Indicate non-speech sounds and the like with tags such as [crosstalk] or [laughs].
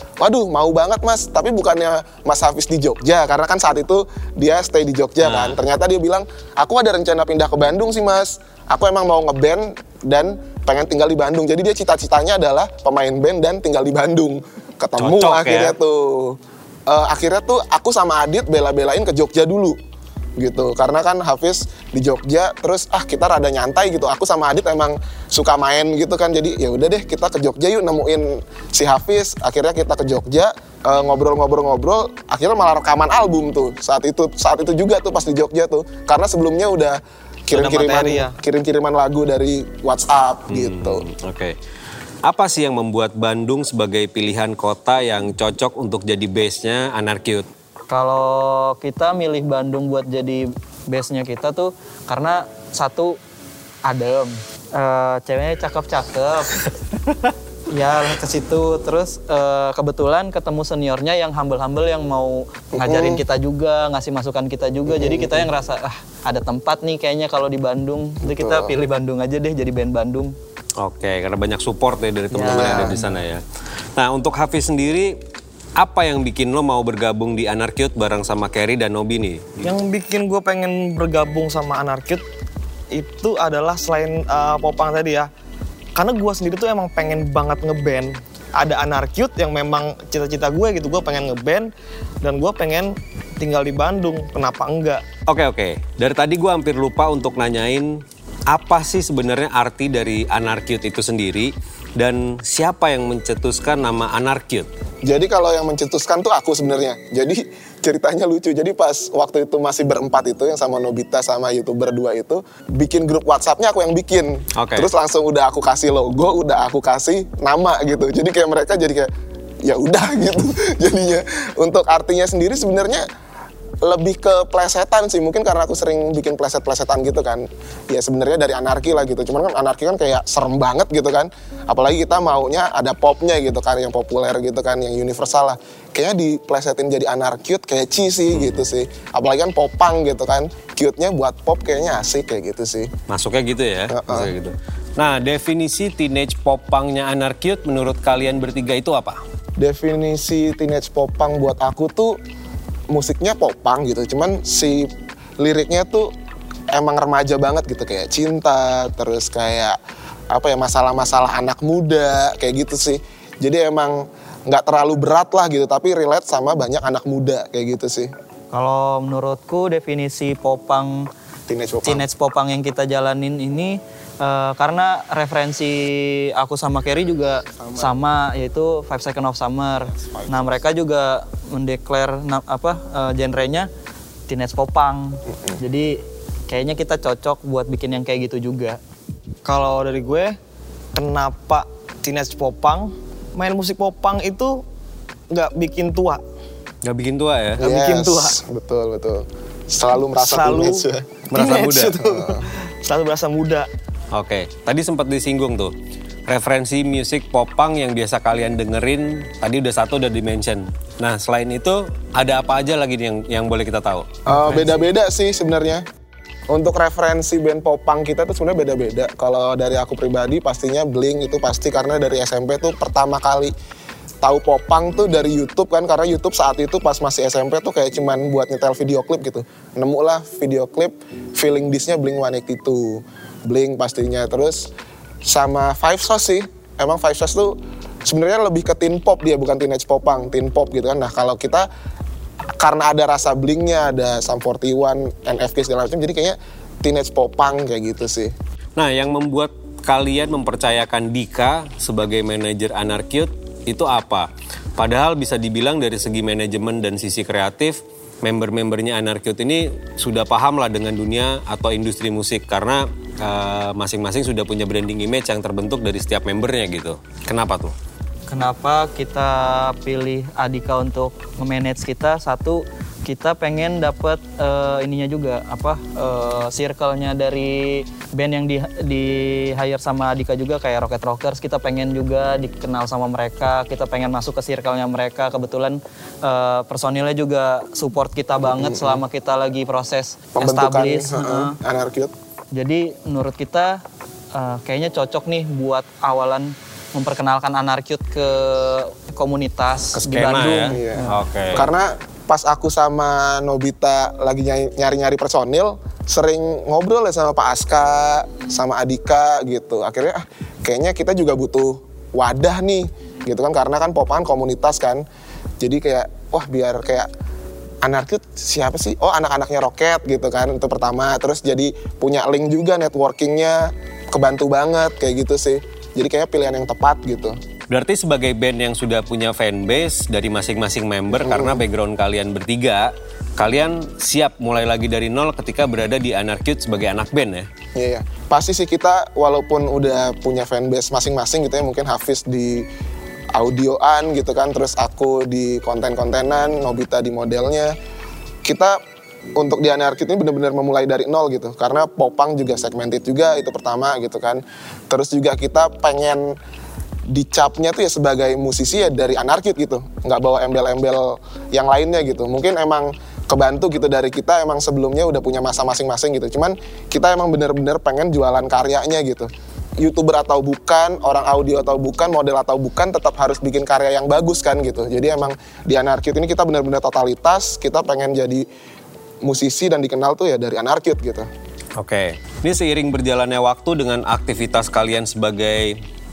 Waduh mau banget mas, tapi bukannya mas Hafiz di Jogja karena kan saat itu dia stay di Jogja kan. Ternyata dia bilang aku ada rencana pindah ke Bandung sih mas. Aku emang mau ngeband dan pengen tinggal di Bandung. Jadi dia cita-citanya adalah pemain band dan tinggal di Bandung. Ketemu Cocok ya. akhirnya tuh. Eh, akhirnya tuh aku sama Adit bela-belain ke Jogja dulu gitu. Karena kan Hafiz di Jogja terus ah kita rada nyantai gitu. Aku sama Adit emang suka main gitu kan. Jadi ya udah deh kita ke Jogja yuk nemuin si Hafiz. Akhirnya kita ke Jogja eh, ngobrol-ngobrol-ngobrol. Akhirnya malah rekaman album tuh saat itu saat itu juga tuh pas di Jogja tuh. Karena sebelumnya udah kirim-kiriman ya. kirim-kiriman lagu dari WhatsApp gitu. Hmm, Oke. Apa sih yang membuat Bandung sebagai pilihan kota yang cocok untuk jadi base-nya Anarcute? Kalau kita milih Bandung buat jadi base-nya kita tuh karena satu adem, Eh, ceweknya cakep-cakep. [laughs] ya ke situ. Terus eh, kebetulan ketemu seniornya yang humble-humble yang mau ngajarin kita juga ngasih masukan kita juga. Jadi kita yang ngerasa ah ada tempat nih kayaknya kalau di Bandung. Jadi kita pilih Bandung aja deh jadi band Bandung. Oke, karena banyak support ya dari teman-teman yang ada di sana ya. Nah, untuk Hafiz sendiri, apa yang bikin lo mau bergabung di Anarcute bareng sama Kerry dan Nobi nih? Yang bikin gue pengen bergabung sama Anarcute itu adalah selain uh, Popang tadi ya. Karena gue sendiri tuh emang pengen banget ngeband. Ada Anarcute yang memang cita-cita gue gitu. Gue pengen ngeband dan gue pengen tinggal di Bandung. Kenapa enggak? Oke oke, dari tadi gue hampir lupa untuk nanyain apa sih sebenarnya arti dari Anarcute itu sendiri dan siapa yang mencetuskan nama Anarcute? Jadi kalau yang mencetuskan tuh aku sebenarnya. Jadi ceritanya lucu. Jadi pas waktu itu masih berempat itu yang sama Nobita sama youtuber dua itu bikin grup WhatsAppnya aku yang bikin. Oke. Terus langsung udah aku kasih logo, udah aku kasih nama gitu. Jadi kayak mereka jadi kayak ya udah [laughs] gitu. Jadinya untuk artinya sendiri sebenarnya lebih ke plesetan sih mungkin karena aku sering bikin pleset-plesetan gitu kan ya sebenarnya dari anarki lah gitu cuman kan anarki kan kayak serem banget gitu kan apalagi kita maunya ada popnya gitu kan yang populer gitu kan yang universal lah kayaknya diplesetin jadi anarcute kayak ci sih gitu sih apalagi kan popang gitu kan cute-nya buat pop kayaknya asik kayak gitu sih Masuknya gitu ya? Heeh. Masuknya gitu. Nah, definisi teenage popangnya Anarcute menurut kalian bertiga itu apa? definisi teenage popang buat aku tuh musiknya popang gitu. Cuman si liriknya tuh emang remaja banget gitu. Kayak cinta terus kayak apa ya masalah-masalah anak muda kayak gitu sih. Jadi emang nggak terlalu berat lah gitu tapi relate sama banyak anak muda kayak gitu sih. Kalau menurutku definisi popang teenage popang. Teenage Popang yang kita jalanin ini eh, karena referensi aku sama Kerry juga sama, yaitu Five Second of Summer. Nah mereka juga mendeklar apa eh, genrenya Teenage Popang. Jadi kayaknya kita cocok buat bikin yang kayak gitu juga. Kalau dari gue, kenapa Teenage Popang main musik Popang itu nggak bikin tua? Gak bikin tua ya? Nggak bikin tua. betul betul selalu merasa Selalu teenage ya Merasa teenage muda. itu. [laughs] Selalu berasa muda. Oke, tadi sempat disinggung tuh. Referensi musik popang yang biasa kalian dengerin, tadi udah satu udah dimention. Nah, selain itu, ada apa aja lagi yang, yang boleh kita tahu? Eh, beda-beda sih sebenarnya Untuk referensi band popang kita tuh sebenarnya beda-beda. Kalau dari aku pribadi pastinya Blink itu pasti karena dari SMP tuh pertama kali tahu popang tuh dari YouTube kan karena YouTube saat itu pas masih SMP tuh kayak cuman buat nyetel video klip gitu. Nemu lah video klip feeling disnya Blink 182. Blink pastinya terus sama Five Sauce sih. Emang Five Sauce tuh sebenarnya lebih ke teen pop dia bukan teenage popang, teen pop gitu kan. Nah, kalau kita karena ada rasa blinknya, ada Sum 41, NFK segala macam, jadi kayaknya teenage popang kayak gitu sih. Nah, yang membuat kalian mempercayakan Dika sebagai manajer Anarcute itu apa? Padahal bisa dibilang dari segi manajemen dan sisi kreatif, member-membernya Anarcute ini sudah paham lah dengan dunia atau industri musik karena eh, masing-masing sudah punya branding image yang terbentuk dari setiap membernya gitu. Kenapa tuh? Kenapa kita pilih Adika untuk nge-manage kita? Satu, kita pengen dapat eh, ininya juga apa eh, circle-nya dari band yang di di hire sama Adika juga kayak Rocket Rockers. Kita pengen juga dikenal sama mereka. Kita pengen masuk ke circle-nya mereka. Kebetulan eh, personilnya juga support kita banget selama kita lagi proses establish. uh. Jadi menurut kita eh, kayaknya cocok nih buat awalan memperkenalkan Anarcute ke komunitas Ke di skena Bandung. ya? Iya. Oke. Karena pas aku sama Nobita lagi nyari- nyari-nyari personil, sering ngobrol ya sama Pak Aska, sama Adika gitu. Akhirnya ah, kayaknya kita juga butuh wadah nih, gitu kan? Karena kan popan komunitas kan. Jadi kayak wah biar kayak Anarkit siapa sih? Oh anak-anaknya Roket gitu kan itu pertama. Terus jadi punya link juga networkingnya kebantu banget kayak gitu sih. Jadi kayaknya pilihan yang tepat gitu. Berarti sebagai band yang sudah punya fanbase dari masing-masing member karena background kalian bertiga, kalian siap mulai lagi dari nol ketika berada di Anarcute sebagai anak band ya? Iya, iya. Pasti sih kita walaupun udah punya fanbase masing-masing gitu ya, mungkin Hafiz di audioan gitu kan, terus aku di konten-kontenan, Nobita di modelnya. Kita untuk di Anarkit ini benar-benar memulai dari nol gitu. Karena Popang juga segmented juga itu pertama gitu kan. Terus juga kita pengen dicapnya tuh ya sebagai musisi ya dari Anarkit gitu. Nggak bawa embel-embel yang lainnya gitu. Mungkin emang kebantu gitu dari kita emang sebelumnya udah punya masa masing-masing gitu. Cuman kita emang bener-bener pengen jualan karyanya gitu. YouTuber atau bukan, orang audio atau bukan, model atau bukan, tetap harus bikin karya yang bagus kan gitu. Jadi emang di Anarkit ini kita bener-bener totalitas, kita pengen jadi musisi dan dikenal tuh ya dari Anarkit gitu. Oke, ini seiring berjalannya waktu dengan aktivitas kalian sebagai